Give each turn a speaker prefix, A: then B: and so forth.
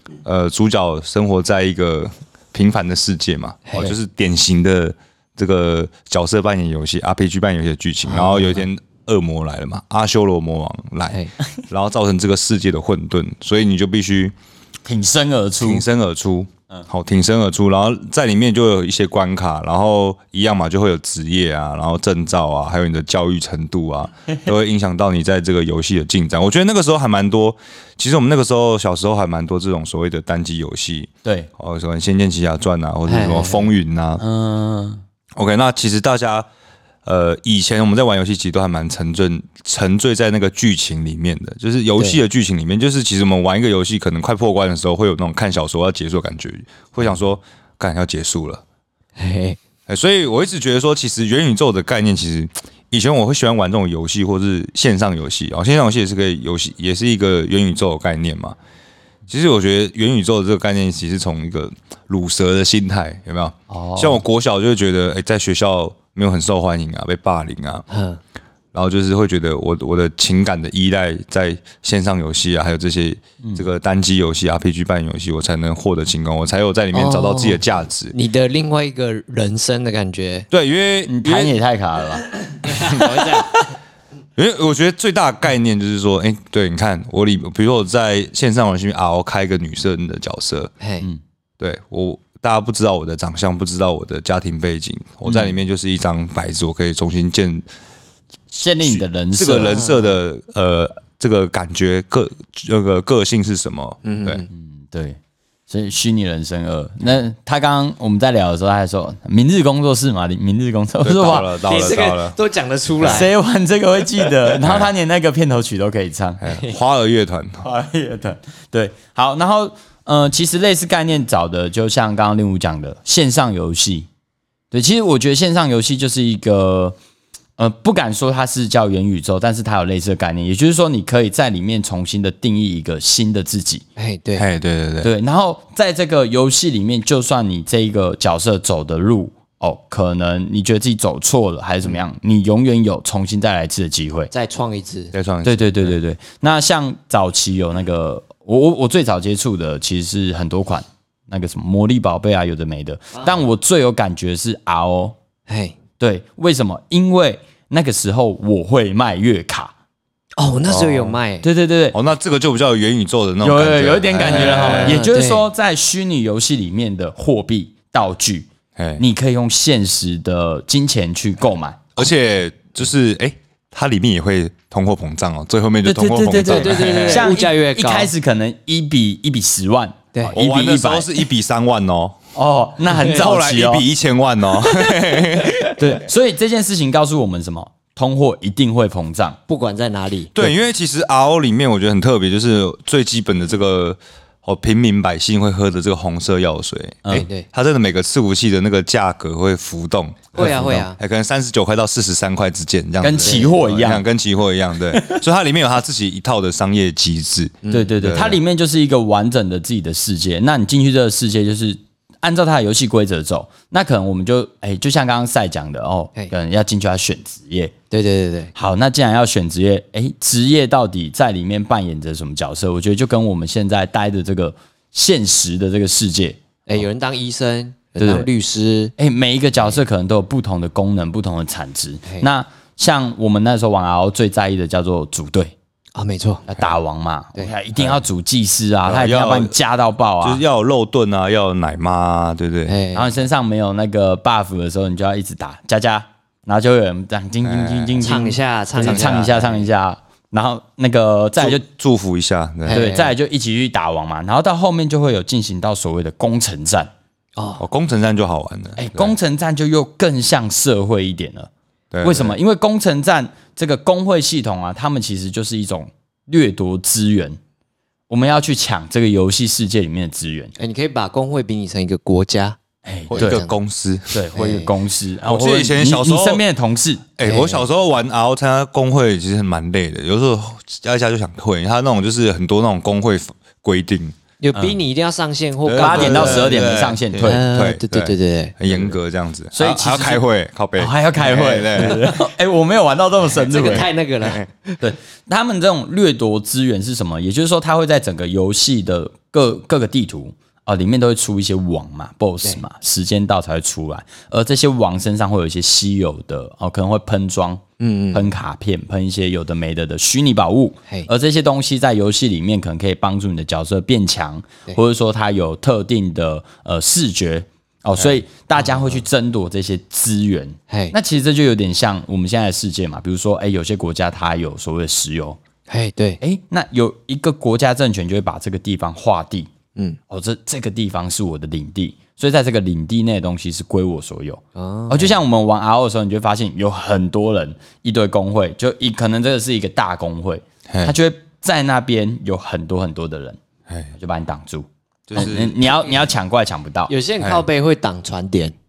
A: 呃，主角生活在一个平凡的世界嘛，哦，就是典型的这个角色扮演游戏 RPG 扮演游戏的剧情，然后有一天。恶魔来了嘛？阿修罗魔王来
B: 嘿，
A: 然后造成这个世界的混沌，所以你就必须
C: 挺身而出
A: 挺，身而出，嗯，好，挺身而出，然后在里面就有一些关卡，然后一样嘛，就会有职业啊，然后证照啊，还有你的教育程度啊，都会影响到你在这个游戏的进展。我觉得那个时候还蛮多，其实我们那个时候小时候还蛮多这种所谓的单机游戏，
C: 对，
A: 哦，什么《仙剑奇侠传》啊，或者什么《风云》啊，
C: 嗯，
A: OK，那其实大家呃，以前我们在玩游戏，其实都还蛮沉醉沉醉在那个剧情里面的，就是游戏的剧情里面，就是其实我们玩一个游戏，可能快破关的时候，会有那种看小说要结束的感觉，会想说，干要结束了。
B: 嘿，
A: 哎，所以我一直觉得说，其实元宇宙的概念，其实以前我会喜欢玩这种游戏，或是线上游戏哦，线上游戏也是个游戏，也是一个元宇宙的概念嘛。其实我觉得元宇宙的这个概念，其实从一个乳蛇的心态，有没有？
C: 哦
A: 像我国小就会觉得，哎、在学校没有很受欢迎啊，被霸凌啊，
B: 嗯，
A: 然后就是会觉得我我的情感的依赖在线上游戏啊，还有这些、
C: 嗯
A: 这个单机游戏、RPG 扮演游戏，我才能获得成功，我才有在里面找到
C: 哦
A: 自己的价值。
B: 你的另外一个人生的感觉，
A: 对，因为
C: 你
A: 因为
C: 弹也太卡了吧？
A: 因为我觉得最大的概念就是说，哎、对，你看我里，比如说我在线上游戏啊，我开一个女生的角色，
B: 嘿，
A: 对我大家不知道我的长相，不知道我的家庭背景，我在里面就是一张白纸，我可以重新建
C: 建立你的人
A: 这
C: 设，
A: 个人设的呃这个感觉个那个个性是什么？对，
C: 对，所以虚拟人生二。那他刚刚我们在聊的时候，他还说明日工作室嘛，明日工作室，我说
A: 到
C: 哇，
A: 了到
B: 你
A: 了
B: 这
A: 到
B: 个
A: 了，
B: 都讲得出来。
C: 谁玩这个会记得？然后他连那个片头曲都可以 唱，
A: 哎花儿乐团，
C: 华乐团。对，好，然后呃，其实类似概念找的，就像刚刚令武讲的线上游戏。对，其实我觉得线上游戏就是一个呃，不敢说它是叫元宇宙，但是它有类似的概念，也就是说，你可以在里面重新的定义一个新的自己。
B: 哎，对，
A: 哎，对对对，
C: 对，然后在这个游戏里面，就算你这一个角色走的路哦，可能你觉得自己走错了还是怎么样，你永远有重新再来一次的机会。
B: 再创一支，
A: 再创一次
C: 对对对对对。那像早期有那个，我我我最早接触的其实是很多款那个什么魔力宝贝啊，有的没的。但我最有感觉是 RO，
B: 哎，
C: 对，为什么？因为那个时候我会卖月卡。
B: 哦，那时候有卖，
C: 对对对对。
A: 哦，那这个就比较有元宇宙的那种
C: 有
A: 感觉
C: 有有一点感觉了
B: 哎
C: 哈，
B: 哎
C: 也就是
B: 对
C: 说，在虚拟游戏里面的货币道具，
A: 哎，你
C: 你可以用现实的金钱去购买。
B: 哦
A: 而且就是哎，它里面也会通货膨胀哦，最后面就通货膨胀了，
B: 对对对对
C: 像
B: 物价越
C: 一
B: 高
C: 一开始可能一比一比十万，
B: 对
C: 哦
A: 我
C: 一
A: 玩
C: 比
A: 的
C: 一
A: 时候
C: 百，
A: 是一比三万哦，
C: 哦，那很
A: 后
C: 早
A: 来
C: 期
A: 一
C: 哦
A: 比。一千万哦，
C: 对，所以这件事情告诉我们什么？通货一定会膨胀。
B: 不管在哪里，
A: 对，因为其实 RO 里面我觉得很特别，就是最基本的这个哦，平民百姓会喝的这个红色药水，哎、
B: 嗯对
A: 它真的每个伺服器的那个价格会浮动，
B: 会啊会啊
A: 哎，可能三十九块到四十三块之间，这样子
C: 跟期货一样
A: 对跟期货一样，对，所以它里面有它自己一套的商业机制，
B: 嗯
C: 对对对，它里面就是一个完整的自己的世界。那你进去这个世界，就是按照它的游戏规则走。那可能我们就哎，就像刚刚赛讲的哦，
B: 哎
C: 可能要进去要选职业。
B: 对对对对，
C: 好，那既然要选职业，哎，职业到底在里面扮演着什么角色？我觉得就跟我们现在待的这个现实的这个世界，
B: 哎，有人当医生，有人
C: 对
B: 当律师，
C: 哎，每一个角色可能都有不同的功能、不同的产值。那像我们那时候玩 RO 最在意的叫做组队，
B: 啊，没错，
C: 要打王嘛，对，一定要组技师啊，他一定要
A: 要
C: 把你加到爆啊，
A: 就是要有肉盾啊，要有奶妈啊，对不对？
B: 哎
C: 然，后你身上没有那个 buff 的时候，你就要一直打加加，然后就有人这样叮叮叮叮
B: 哎唱一，下，唱
C: 叮就
B: 一
C: 是
B: 下，
C: 嗯唱一下唱一下，然后那个再来就
A: 祝祝福一下，对。
B: 哎
C: 对，再来就一起去打王嘛，然后到后面就会有进行到所谓的攻城战，
A: 哦，工程站就好玩了。
C: 哎，攻城战就又更像社会一点了。
A: 对
C: 为什？么？因为工程站这个工会系统啊，他们其实就是一种掠夺资源，我们要去抢这个游戏世界里面的资源。
B: 哎，你可以把工会比拟成一个国家，
C: 哎，
A: 对或一
C: 对
A: 个公司，
C: 对，或一个公司，啊
A: 我记得
C: 或者
A: 以前
C: 你
A: 小时候
C: 你身边的同事，
A: 哎、
B: 哎
A: 我小时候玩 RO 参加工会其实蛮累的，有时候加一加就想退。他那种就是很多那种工会规定，
B: 有逼你一定要上线或
A: 对
B: 干嘛
C: 八点到十二点
A: 对对
C: 没上线退，啊
A: 对
B: 呃对
A: 对
B: 对对对，
A: 很严格这样子，
C: 所以
A: 还
C: 其实
A: 还要
C: 是
A: 开会，靠背、
C: 哦还要开会
A: 对对对
C: 哎，我没有玩到这么深
B: 这
C: 入
B: 个
C: 哎。
B: 太那个了，
C: 对他们这种掠夺资源是什么？也就是说，他会在整个游戏的各各个地图啊、呃里面都会出一些网嘛、BOSS 嘛，时间到才会出来。而这些网身上会有一些稀有的哦、可能会喷装，嗯喷卡片，喷一些有的没的的虚拟宝物
B: 嘿。
C: 而这些东西在游戏里面可能可以帮助你的角色变强，或者说它有特定的呃视觉。哦，所以大家会去争夺这些资源，
B: 嘿
C: 那其实这就有点像我们现在的世界嘛，比如说，哎，有些国家它有所谓的石油，
B: 哎，对，
C: 哎，那有一个国家政权就会把这个地方划地，
B: 嗯
C: 嗯，哦，这这个地方是我的领地，所以在这个领地内的东西是归我所有。哦，就像我们玩 RO 的时候，你就会发现有很多人一堆工会，就一可能这个是一个大工会，
A: 嘿
C: 他就会在那边有很多很多的人，
A: 哎
C: 就把你挡住。
A: 就
C: 嗯
A: 是
C: 嗯你要你要抢过来抢不到
B: 有些人靠背会挡船点，